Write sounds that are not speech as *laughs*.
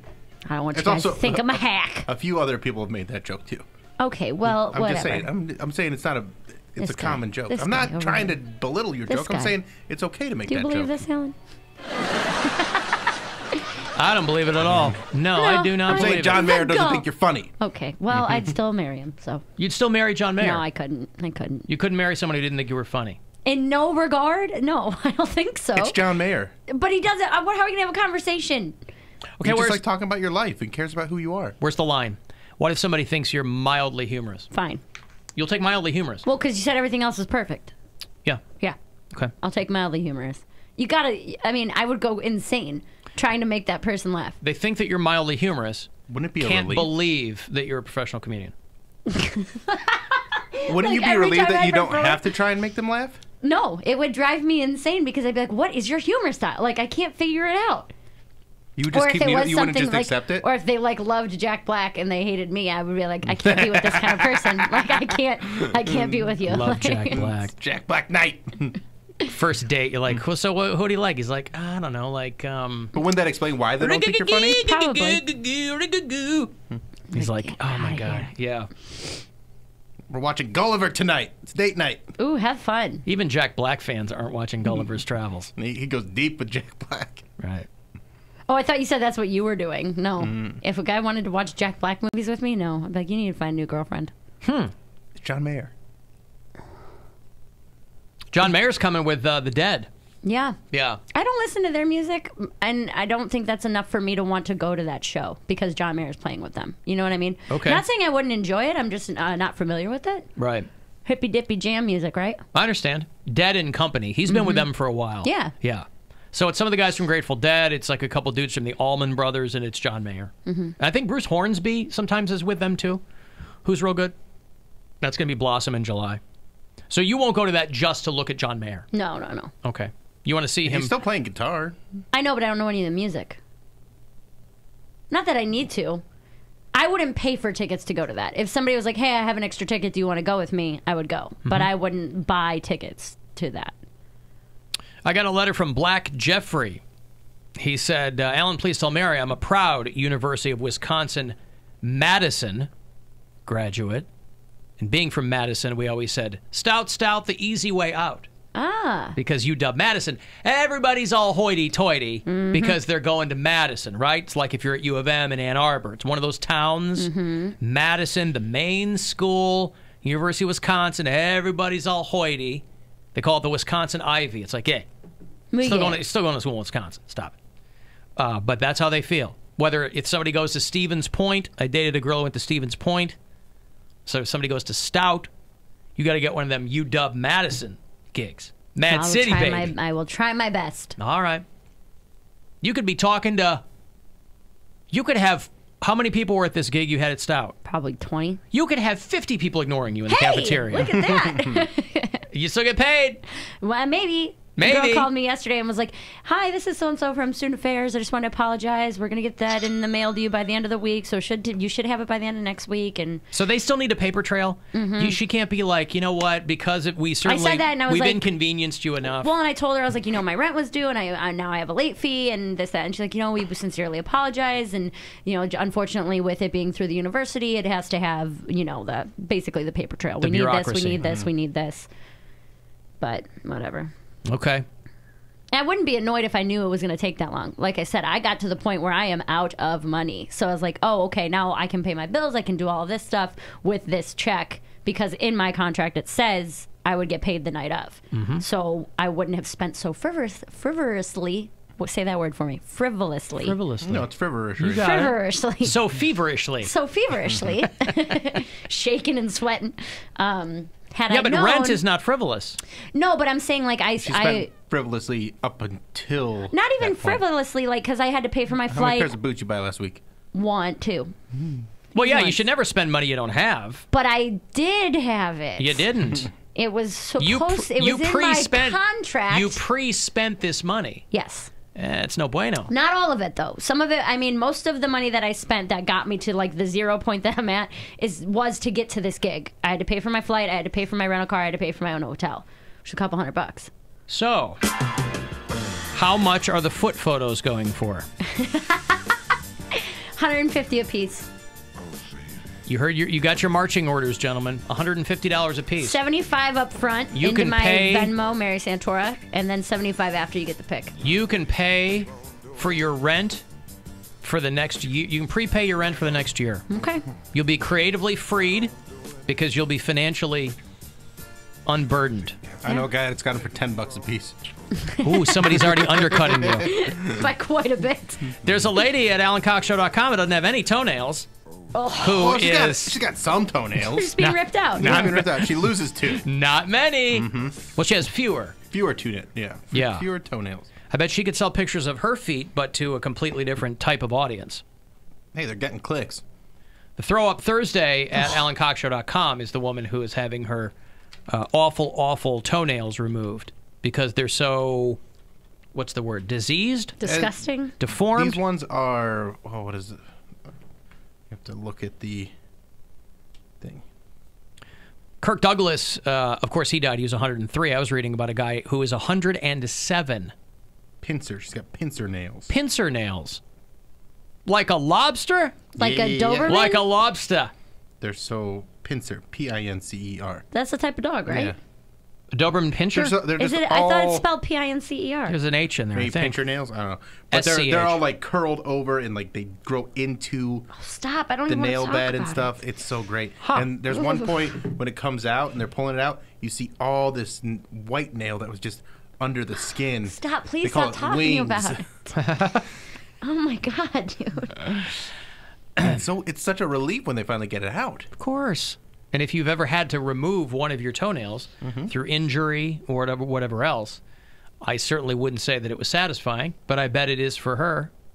I don't want you It's guys also to think I'm a *laughs* hack. A few other people have made that joke too. Okay, well, I'm whatever. just saying. I'm, I'm saying it's not a. It's This a guy. common joke. I'm not over trying here. to belittle your This joke. I'm saying it's okay to make Do you that believe joke. this, Helen? *laughs* I don't believe it at all. No, I do not I- I'm believe saying it. John Mayer doesn't think you're funny. Okay, well, mm-hmm. I'd still marry him. So You'd still marry John Mayer. no, I couldn't. I couldn't. you couldn't marry someone who didn't think you were funny. In no regard, no, *laughs* I don't think so. It's John Mayer. But he doesn't. uh, What? How are we gonna have a conversation? Okay, He just like talking about your life and cares about who you are. where's the line? What if somebody thinks you're mildly humorous? Fine. You'll take mildly humorous. Well, because you said everything else is perfect. Yeah. Yeah, Okay. I'll take mildly humorous. You gotta. I mean, I would go insane trying to make that person laugh. They think that you're mildly humorous. Wouldn't it be a Can't relief? believe that you're a professional comedian. *laughs* *laughs* Wouldn't Like you be relieved that I you don't have to try and make them laugh? No, it would drive me insane because I'd be like, "What is your humor style?" Like, I can't figure it out. You would just or if keep. it You, was you wouldn't something just like, accept it. or if they like loved Jack Black and they hated me, I would be like, I can't be with this kind of person. *laughs* Like, I can't, I can't be with you. Love Like- Jack Black. *laughs* Jack Black Knight. *laughs* First date, you're like, well, so wh- who do you like? He's like, I don't know, like, um. but wouldn't that explain why they don't think you're funny? He's like, oh my god, yeah. We're watching Gulliver tonight. It's date night. Ooh, have fun. Even Jack Black fans aren't watching Gulliver's Travels. *laughs* He, he goes deep with Jack Black. Right. Oh, I thought you said that's what you were doing. No, Mm. if a guy wanted to watch Jack Black movies with me, no, I'd be like, you need to find a new girlfriend. Hmm. It's John Mayer. John Mayer's coming with uh, The Dead. Yeah, Yeah. I don't listen to their music, and I don't think that's enough for me to want to go to that show because John Mayer is playing with them. You know what I mean? Okay. Not saying I wouldn't enjoy it. I'm just uh, not familiar with it. Right. Hippy dippy jam music, right? I understand. Dead and Company. He's been with them for a while. Mm-hmm. Yeah. Yeah. So it's some of the guys from Grateful Dead. It's like a couple dudes from the Allman Brothers, and it's John Mayer. Mm-hmm. I think Bruce Hornsby sometimes is with them too, who's real good. That's going to be Blossom in July. So you won't go to that just to look at John Mayer. No, no, no. Okay. You want to see him? He's still playing guitar. I know, but I don't know any of the music. Not that I need to. I wouldn't pay for tickets to go to that. If somebody was like, "Hey, I have an extra ticket. Do you want to go with me?" I would go, but Mm-hmm. I wouldn't buy tickets to that. I got a letter from Black Jeffrey. He said, uh, Alan, please tell Mary I'm a proud University of Wisconsin Madison graduate. And being from Madison, we always said, stout, stout, the easy way out. Ah, Because UW Madison, everybody's all hoity toity because they're going to Madison, right? It's like if you're at U of M in Ann Arbor. It's one of those towns. Madison, the main school, University of Wisconsin, everybody's all hoity. They call it the Wisconsin Ivy. It's like, hey, we still get going, to, still going to school in Wisconsin. Stop it. Uh, but that's how they feel. Whether if somebody goes to Stevens Point, I dated a girl who went to Stevens Point. So if somebody goes to Stout, you got to get one of them UW Madison gigs. Mad I will City, try baby. My, I will try my best. All right. You could be talking to. You could have. How many people were at this gig you had at Stout? Probably twenty. You could have 50 people ignoring you in the Hey, cafeteria. look at that. *laughs* *laughs* You still get paid. well, maybe. Maybe. girl called me yesterday and was like, "Hi, this is so and so from Student Affairs. I just want to apologize. We're gonna get that in the mail to you by the end of the week. So should you should have it by the end of next week." And So they still need a paper trail. Mm-hmm. You, she can't be like, you know what? Because it, we certainly that and I was we've like- inconvenienced you enough. Well, and I told her I was like, you know, my rent was due, and I, I now I have a late fee, and this that, and she's like, you know, we sincerely apologize, and you know, unfortunately, with it being through the university, it has to have, you know, the basically the paper trail. The we need this, we need this, we mm-hmm. need this. But whatever. Okay. I wouldn't be annoyed if I knew it was going to take that long. Like I said, I got to the point where I am out of money. So I was like, oh, okay, now I can pay my bills. I can do all this stuff with this check because in my contract it says I would get paid the night of. Mm-hmm. So I wouldn't have spent so frivolous, frivolously. Say that word for me. Frivolously. Frivolously. No, it's feverishly. You got it. So feverishly. so feverishly. *laughs* *laughs* Shaking and sweating. Um, had yeah, I but known, rent is not frivolous. no, but I'm saying like I, She I frivolously up until not even that point. frivolously like because I had to pay for my How many pairs of boots you buy last week? Want to. Hmm. Well, yeah, you should never spend money you don't have. But I did have it. You didn't. It was supposed. You pr- it you was in pre-spent my contract. You pre-spent this money. yes. Eh, it's no bueno. Not all of it though. Some of it. I mean, most of the money that I spent that got me to like the zero point that I'm at is was to get to this gig. I had to pay for my flight. I had to pay for my rental car. I had to pay for my own hotel. which is a couple hundred bucks. So, how much are the foot photos going for? *laughs* 150 a piece. You heard your, you got your marching orders, gentlemen. $150 a piece. 75 up front You into can my pay- Venmo, Mary Santora, and then 75 after you get the pick. You can pay for your rent for the next year. You can prepay your rent for the next year. Okay. You'll be creatively freed because you'll be financially unburdened. I know a guy that's got them for ten bucks a piece. *laughs* Ooh, somebody's already undercutting you. *laughs* By quite a bit. There's a lady at AlanCoxShow.com that doesn't have any toenails. Oh, Who Well, she's got, she's got some toenails. just being ripped out. Not even ripped out. She loses two. not many. Well, she has fewer. Fewer two. Yeah. Yeah. Fewer toenails. I bet she could sell pictures of her feet, but to a completely different type of audience. Hey, they're getting clicks. The throw up Thursday at *sighs* AlanCoxShow.com is the woman who is having her uh, awful, awful toenails removed because they're so, what's the word, diseased, Disgusting. deformed. These ones are. Oh, what is it? You have to look at the thing. Kirk Douglas, uh, of course, he died. He was 103. I was reading about a guy who is 107. Pincer. She's got pincer nails. Pincer nails. Like a lobster? Like a Yeah. Doberman? Like a lobster. They're so pincer. P I N C E R. That's the type of dog, right? Yeah. A Doberman pincher? They're, so, they're Is it? all I thought it's spelled P I N C E R. There's an H in there, I maybe think. pincher nails. I don't know. But they're, they're all like curled over and like they grow into oh, Stop! I don't the even nail want to talk bed and about stuff. It's so great. Huh. And there's one point when it comes out and they're pulling it out, you see all this n- white nail that was just under the skin. It. Stop! They Please call stop it talking wings. about it. *laughs* *laughs* oh my god, dude! So it's such a relief when they finally get it out. Of course. And if you've ever had to remove one of your toenails Mm-hmm. through injury or whatever, whatever else, I certainly wouldn't say that it was satisfying, but I bet it is for her.